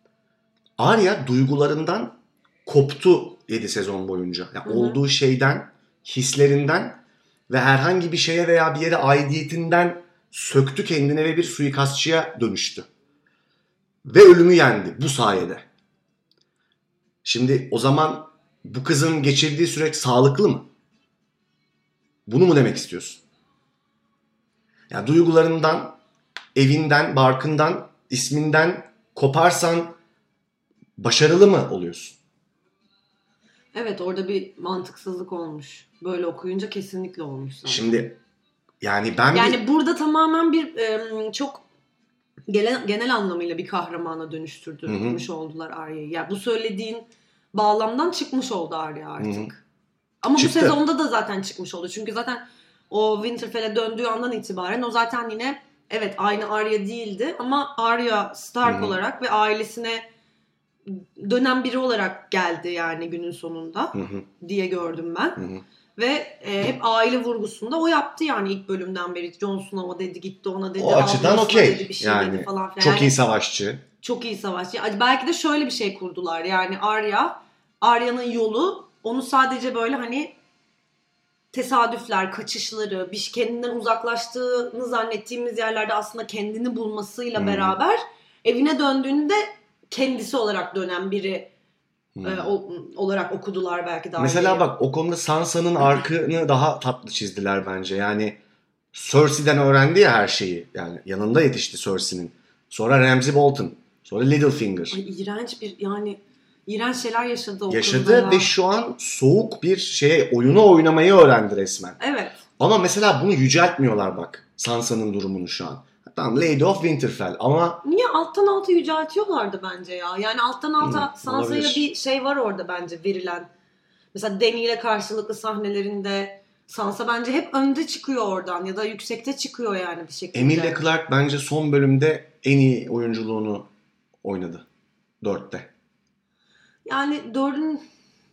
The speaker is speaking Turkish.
Arya duygularından koptu 7 sezon boyunca. Yani Hı hı. olduğu şeyden, hislerinden ve herhangi bir şeye veya bir yere aidiyetinden söktü kendine ve bir suikastçıya dönüştü. Ve ölümü yendi bu sayede. Şimdi o zaman bu kızın geçirdiği süreç sağlıklı mı? Bunu mu demek istiyorsun? Yani duygularından, evinden, barkından, isminden koparsan başarılı mı oluyorsun? Evet orada bir mantıksızlık olmuş. Böyle okuyunca kesinlikle olmuş. zaten. Şimdi yani ben bir- Yani burada tamamen bir e, çok gelen, genel anlamıyla bir kahramana dönüştürdürmüş oldular Arya'yı. Yani bu söylediğin bağlamdan çıkmış oldu Arya artık. Hı hı. Ama Çıktı. bu sezonda da zaten çıkmış oldu. Çünkü zaten o Winterfell'e döndüğü andan itibaren o zaten yine evet aynı Arya değildi ama Arya Stark Hı hı. olarak ve ailesine dönen biri olarak geldi yani günün sonunda Hı hı, diye gördüm ben. hı hı. Ve e, hep aile vurgusunda o yaptı yani ilk bölümden beri. Jon Snow'a dedi gitti ona dedi. O açıdan ablasına okey. dedi, Bir şey Yani dedi falan filan. Çok yani, iyi savaşçı. çok iyi savaşçı. Yani Belki de şöyle bir şey kurdular yani Arya, Arya'nın yolu onu sadece böyle hani tesadüfler, kaçışları, bir şey- kendinden uzaklaştığını zannettiğimiz yerlerde aslında kendini bulmasıyla Hı. beraber evine döndüğünde kendisi olarak dönen biri Hı. e, o- olarak okudular belki daha Mesela önce. bak o konuda Sansa'nın arkını daha tatlı çizdiler bence. Yani Cersei'den öğrendi ya her şeyi. Yani yanında yetişti Cersei'nin. Sonra Ramsay Bolton. Sonra Littlefinger. Ay iğrenç bir yani iğrenç şeyler yaşadı o kızla ya. Yaşadı ve şu an soğuk bir şeye oyunu oynamayı öğrendi resmen. Evet. Ama mesela bunu yüceltmiyorlar bak Sansa'nın durumunu şu an. Tamam Lady of Winterfell ama Niye alttan alta yüceltiyorlardı bence ya? Yani alttan alta Hı, Sansa'ya Hmm, olabilir. bir şey var orada bence verilen. Mesela Dany ile karşılıklı sahnelerinde Sansa bence hep önde çıkıyor oradan ya da yüksekte çıkıyor yani bir şekilde. Emilia Clarke bence son bölümde en iyi oyunculuğunu oynadı. Dörtte. Yani dördün